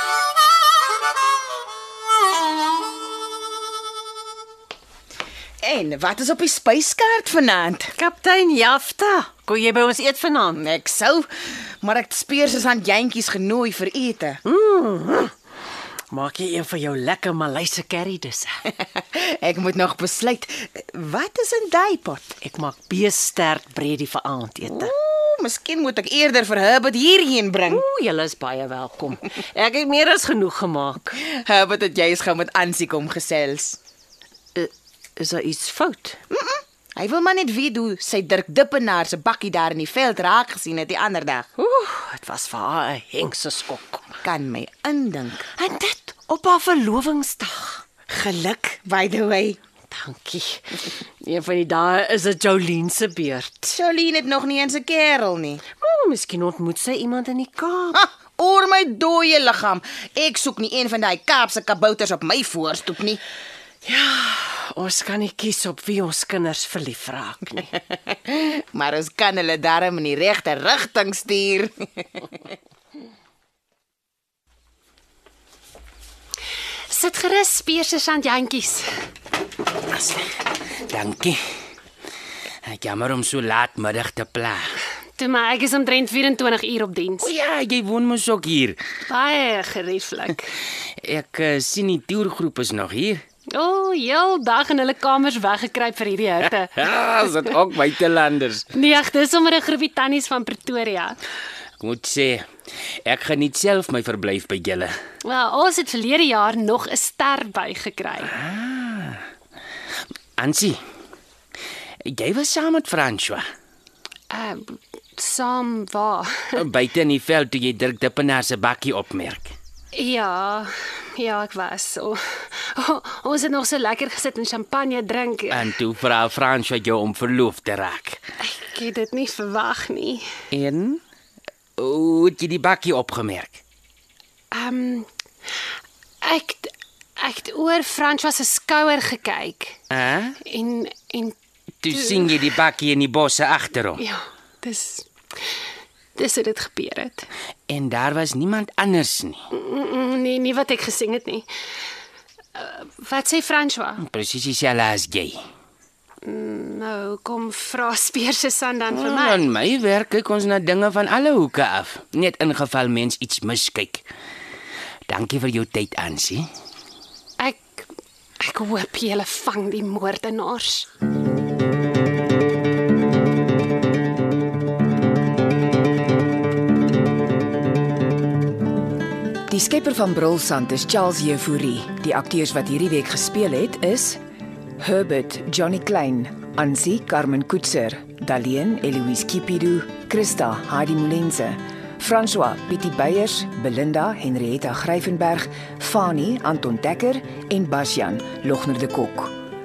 En wat is op die spyskaart vanaand? Kaptein Jafta, kom jy by ons eet vanaand? Ek sou, maar ek speurs is aan jentjies genooi vir ete. Maak jy een van jou lekker Maleise curry disse. Ek moet nog besluit wat is in daai pot. Ek maak beesterk breedie vir aandete. Ooh, miskien moet ek eerder vir Herbert hierheen bring. Ooh, julle is baie welkom. Ek het meer as genoeg gemaak. Herbert het jy's gou met Ansie kom gesels. Is daar iets fout? Hy wil maar net weet hoe sy Dirk Dippenaar se bakkie daar in die veld raak gesien het die ander dag. Ooh, dit was vir haar 'n hengse skok. Kan my indink. En dit op haar verlovingsdag. Geluk, by the way. Dankie. Een van die dae is dit Jolien se beurt. Jolene het nog nie eens 'n kerel nie. Maar miskien ontmoet sy iemand in die Kaap. Ha, oor my dooie liggaam. Ek soek nie een van daai Kaapse kabouters op my voorstoep nie. Ons kan nie kies op wie ons kinders verlief raak nie. maar ons kan hulle darm in die regte rigting stuur. Sit gerus speerse aan jantjies. Dankie. Ek jammer om so laat middag te pla. Toe maar ek is omtrent 24 uur op diens. O ja, jy woon mos ook hier. Baie gerieflik. Ek uh, sien die toergroep is nog hier. O, oh, heel dag in hulle kamers weggekruip vir hierdie hitte. Ja, is dit ook buitelanders. Nee, ag, dis sommer 'n groepie tannies van Pretoria. Ek moet sê, ek geniet self my verblyf by julle. Wel, ons het verlede jaar nog 'n ster by gekry. Ansie. Jy was saam met François Ehm uh, saam waar. buite in die veld toe jy Dirk Dippenaar se bakkie opmerk. Ja, ja, ek was. O, o, ons het nog so lekker gesit en champagne drink. En toe vra François jou om verloof te raak. Ek het dit nie verwag nie. En hoe het jy die bakkie opgemerk? Ehm um, ek het- ek het oor François se skouer gekyk Hæ? Huh? en en Toe sien jy die bakkie in die bosse agter hom. ja, dis dis hoe dit gebeur het. En daar was niemand anders nie. Mm, mm, Nee, nie wat ek gesien het nie. Uh, wat sê François? Presies dieselfde as jy. Nou kom vra Speers se San dan vir my. Nou, In my werk kyk ons na dinge van alle hoeke af, net in geval mens iets miskyk. Dankie vir jou tyd, Ansie. Ek ek hoop jy vang die moordenaars. Die skepper van Brulsand is Charles Jefouri. Die akteurs wat hierdie week gespeel het is Herbert Johnny Klein, Ansie Carmen Koetser, Daleen Eloise Kipidu, Christa Heidi Molense, François Pietie Beyers, Belinda Henrietta Gryvenberg, Fani Anton Dekker en Basjan Logner de Kok.